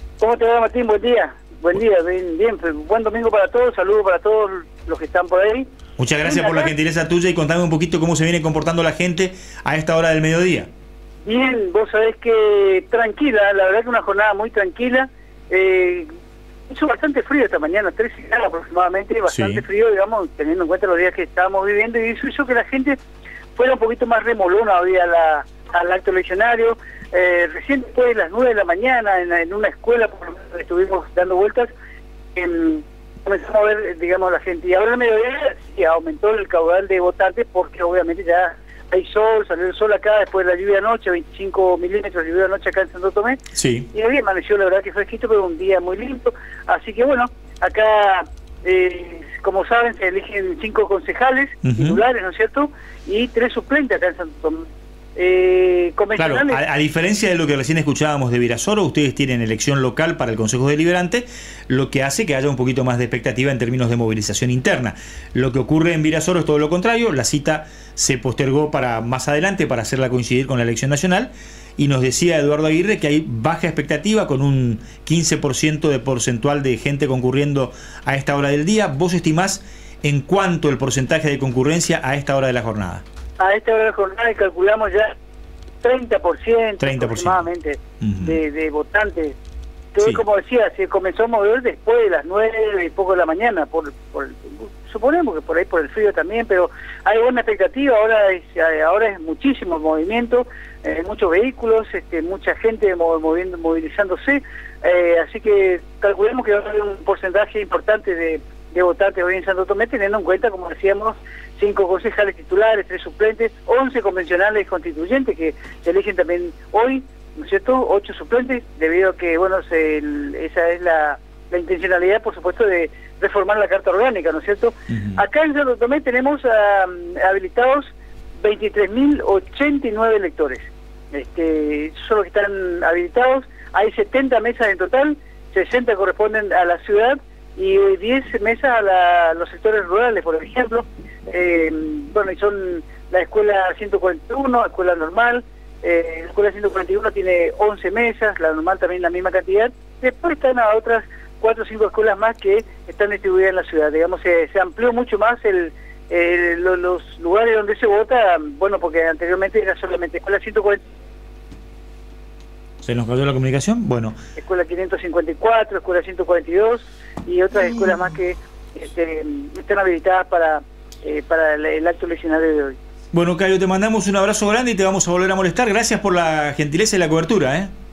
¿Cómo te va Martín? Buen día. Buen día, bien, bien, buen domingo para todos, saludos para todos los que están por ahí. Muchas gracias por la gentileza tuya y contame un poquito cómo se viene comportando la gente a esta hora del mediodía. Bien, vos sabés que tranquila, la verdad que una jornada muy tranquila. Eh, hizo bastante frío esta mañana, 13 grados aproximadamente, bastante frío, digamos, teniendo en cuenta los días que estábamos viviendo, y eso hizo que la gente fuera un poquito más remolona hoy la, al acto legionario. Eh, recién después de las 9 de la mañana, en, una escuela, por estuvimos dando vueltas, en comenzamos a ver, digamos, la gente. Y ahora en mediodía sí aumentó el caudal de votantes porque obviamente ya hay sol, salió el sol acá después de la lluvia anoche, 25 milímetros de lluvia anoche acá en Santo Tomé. Sí. Y hoy amaneció la verdad que fue fresquito, pero un día muy lindo. Así que bueno, acá, eh, como saben, se eligen cinco concejales titulares, ¿no es cierto? Y tres suplentes acá en Santo Tomé. Eh, claro, a, diferencia de lo que recién escuchábamos de Virasoro, ustedes tienen elección local para el Consejo Deliberante, lo que hace que haya un poquito más de expectativa en términos de movilización interna. Lo que ocurre en Virasoro es todo lo contrario, la cita se postergó para más adelante para hacerla coincidir con la elección nacional y nos decía Eduardo Aguirre que hay baja expectativa con un 15% de porcentual de gente concurriendo a esta hora del día. ¿Vos estimás en cuánto el porcentaje de concurrencia a esta hora de la jornada? A esta hora de la jornada calculamos ya 30%, 30%. aproximadamente de, de, votantes. Entonces, como decía, se comenzó a mover después de las 9 y poco de la mañana, por, suponemos que por ahí por el frío también, pero hay buena expectativa, ahora es, ahora es muchísimo movimiento, eh, muchos vehículos, este, mucha gente moviendo, movilizándose, eh, así que calculemos que va a haber un porcentaje importante de de votantes hoy en Santo Tomé, teniendo en cuenta, como decíamos, cinco concejales titulares, tres suplentes, once convencionales constituyentes que se eligen también hoy, ¿no es cierto? Ocho suplentes, debido a que, bueno, esa es la, intencionalidad, por supuesto, de reformar la Carta Orgánica, ¿no es cierto? Acá en Santo Tomé tenemos habilitados 23.089 electores. Este, son los que están habilitados. Hay 70 mesas en total, 60 corresponden a la ciudad y 10 mesas a los sectores rurales, por ejemplo. Eh, bueno, y son la escuela 141, escuela normal, eh, la escuela 141 tiene 11 mesas, la normal también la misma cantidad. Después están a otras 4 o 5 escuelas más que están distribuidas en la ciudad. Digamos, se, amplió mucho más el, los lugares donde se vota, bueno, porque anteriormente era solamente escuela 141 ¿Se nos cayó la comunicación? Bueno. Escuela 554, Escuela 142 y otras mm. escuelas más que este, están habilitadas para, eh, para el, acto legislario de hoy. Bueno, Cayo, te mandamos un abrazo grande y te vamos a volver a molestar. Gracias por la gentileza y la cobertura. ¿eh?